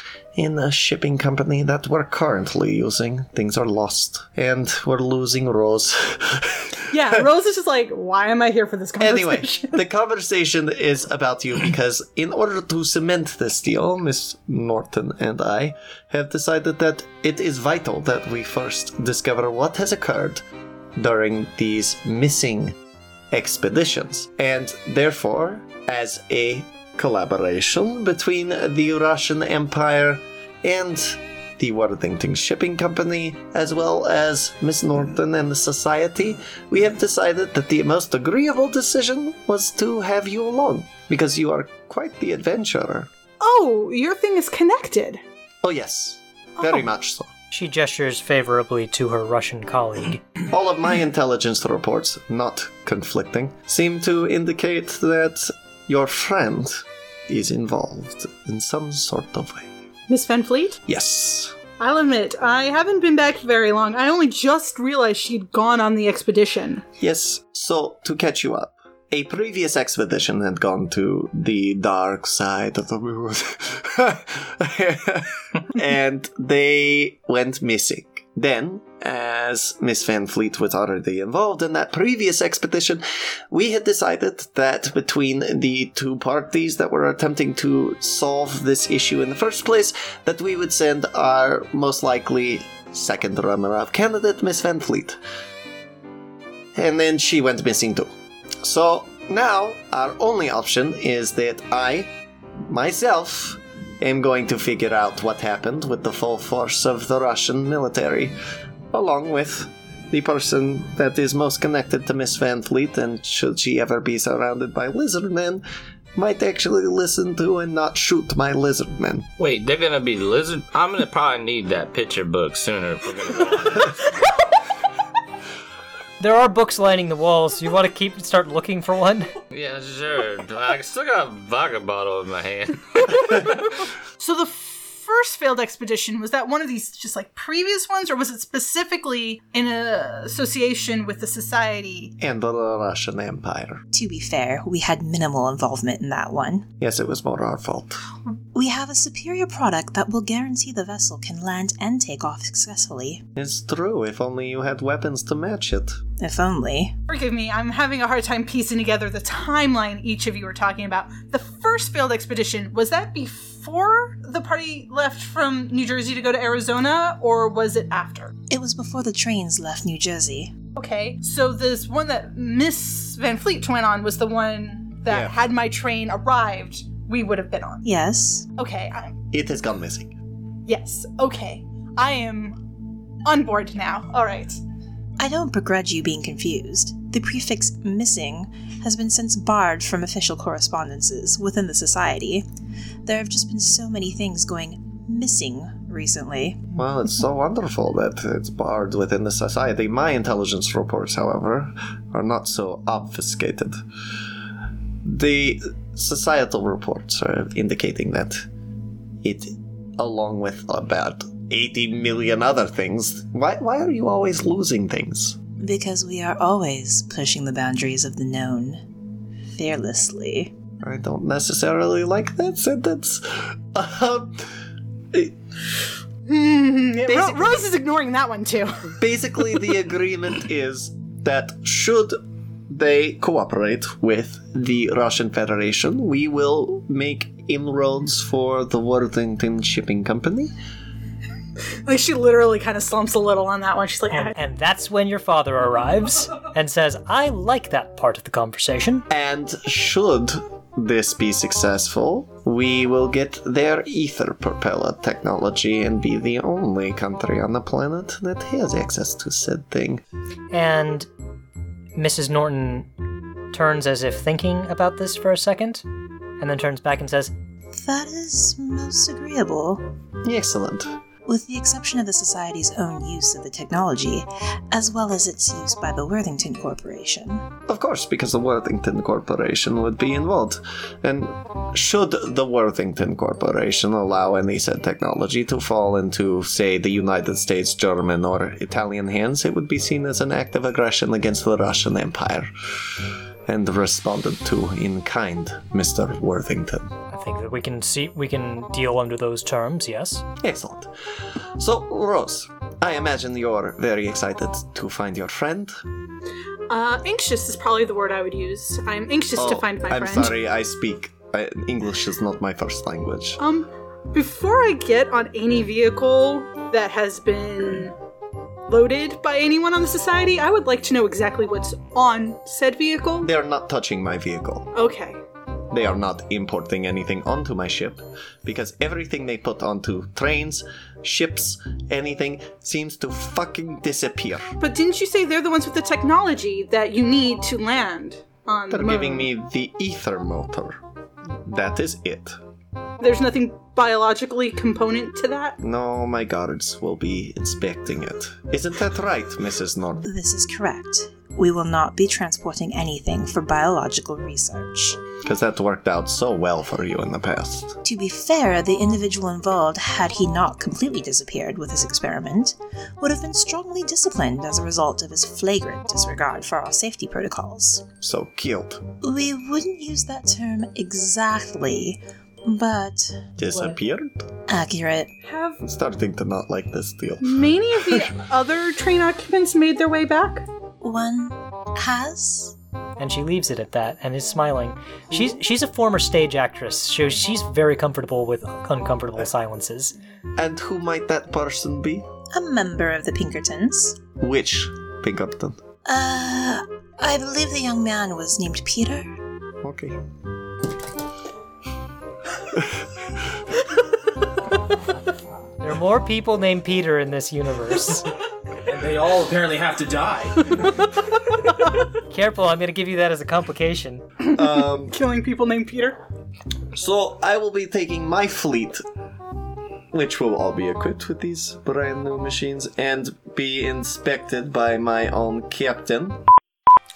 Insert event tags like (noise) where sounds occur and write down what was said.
in a shipping company that we're currently using. Things are lost, and we're losing (laughs) Rose. (laughs) Yeah, Rose is just like, why am I here for this anyway, conversation? (laughs) the conversation is about you because, in order to cement this deal, Miss Norton and I have decided that it is vital that we first discover what has occurred during these missing expeditions. And therefore, as a collaboration between the Russian Empire and the Worthington Shipping Company, as well as Miss Norton and the Society, we have decided that the most agreeable decision was to have you along, because you are quite the adventurer. oh, your thing is connected. Oh, yes, very much so. She gestures favorably to her Russian colleague. All of my intelligence reports, not conflicting, seem to indicate that your friend is involved in some sort of way. Miss Fenfleet? Yes. I'll admit, I haven't been back very long. I only just realized she'd gone on the expedition. Yes, so to catch you up, a previous expedition had gone to the dark side of the moon. (laughs) and they went missing. Then, as Miss Van Fleet was already involved in that previous expedition, we had decided that between the two parties that were attempting to solve this issue in the first place, that we would send our most likely second runner-up candidate, Miss Van Fleet and then she went missing too. So now our only option is that I, myself, am going to figure out what happened with the full force of the Russian military, along with the person that is most connected to Miss Van Fleet, and should she ever be surrounded by lizard men, might actually listen to and not shoot my lizard men. Wait, they're gonna be lizard. I'm gonna probably need that picture book sooner. If we're gonna go on. There are books lining the walls. You want to keep start looking for one? yeah, sure. I still got a vodka bottle in my hand. So the first failed expedition was that one of these just like previous ones, or was it specifically in a association with the society? And the Russian Empire. To be fair, we had minimal involvement in that one. Yes, it was more our fault. We have a superior product that will guarantee the vessel can land and take off successfully. It's true, if only you had weapons to match it. If only. Forgive me, I'm having a hard time piecing together the timeline each of you were talking about. The first failed expedition was that before the party left from New Jersey to go to Arizona, or was it after? It was before the trains left New Jersey. Okay, so this one that Miss Van Fleet went on was the one that Yeah. had my train arrived, we would have been on. Yes. Okay, I'm It has gone missing. Yes, okay. I am on board now. All right. I don't begrudge you being confused. The prefix missing has been since barred from official correspondences within the society. There have just been so many things going missing recently. Well, it's so wonderful that it's barred within the society. My intelligence reports, however, are not so obfuscated. The societal reports are indicating that it, along with about 80 million other things, why, why are you always losing things? Because we are always pushing the boundaries of the known. Fearlessly. I don't necessarily like that sentence. (laughs) Um, Hmm, Ro- Rose is ignoring that one too. basically the agreement is that should they cooperate with the Russian Federation, we will make inroads for the Worthington Shipping Company. (laughs) like she literally kind of slumps a little on that one. She's like, And, and that's when your father arrives and says, I like that part of the conversation. And should this be successful, we will get their ether propeller technology and be the only country on the planet that has access to said thing. And Mrs. Norton turns as if thinking about this for a second, and then turns back and says, That is most agreeable. Excellent. with the exception of the Society's own use of the technology, as well as its use by the Worthington Corporation. Of course, because the Worthington Corporation would be involved. And should the Worthington Corporation allow any said technology to fall into, say, the United States, German, or Italian hands, it would be seen as an act of aggression against the Russian Empire. And responded to in kind, Mr. Worthington. I think that we can see we can deal under those terms. Yes. Excellent. So, Rose, I imagine you're very excited to find your friend. Uh, anxious is probably the word I would use. I'm anxious to Oh, find my I'm friend. sorry, I speak. I, English is not my first language. Um, before I get on any vehicle that has been loaded by anyone on the society, I would like to know exactly what's on said vehicle. They are not touching my vehicle. Okay. They are not importing anything onto my ship because everything they put onto trains, ships, anything seems to fucking disappear. But didn't you say they're the ones with the technology that you need to land on They're the moon? giving me the ether motor. That is it. There's nothing biologically component to that? No, my guards will be inspecting it. Isn't that right, Mrs. Norton? This is correct. We will not be transporting anything for biological research. Because that worked out so well for you in the past. To be fair, the individual involved, had he not completely disappeared with his experiment, would have been strongly disciplined as a result of his flagrant disregard for our safety protocols. So killed. We wouldn't use that term exactly, but Disappeared? accurate. Have I'm starting to not like this deal. many (laughs) of the other train occupants made their way back? One has? And she leaves it at that and is smiling. She's she's a former stage actress, so she's very comfortable with uncomfortable silences. And who might that person be? A member of the Pinkertons. Which Pinkerton? Uh, I believe the young man was named Peter. Okay. There are more people named Peter in this universe. And they all apparently have to die. Careful, I'm gonna give you that as a complication. Um, Killing people named Peter? so I will be taking my fleet, which will all be equipped with these brand new machines and be inspected by my own captain.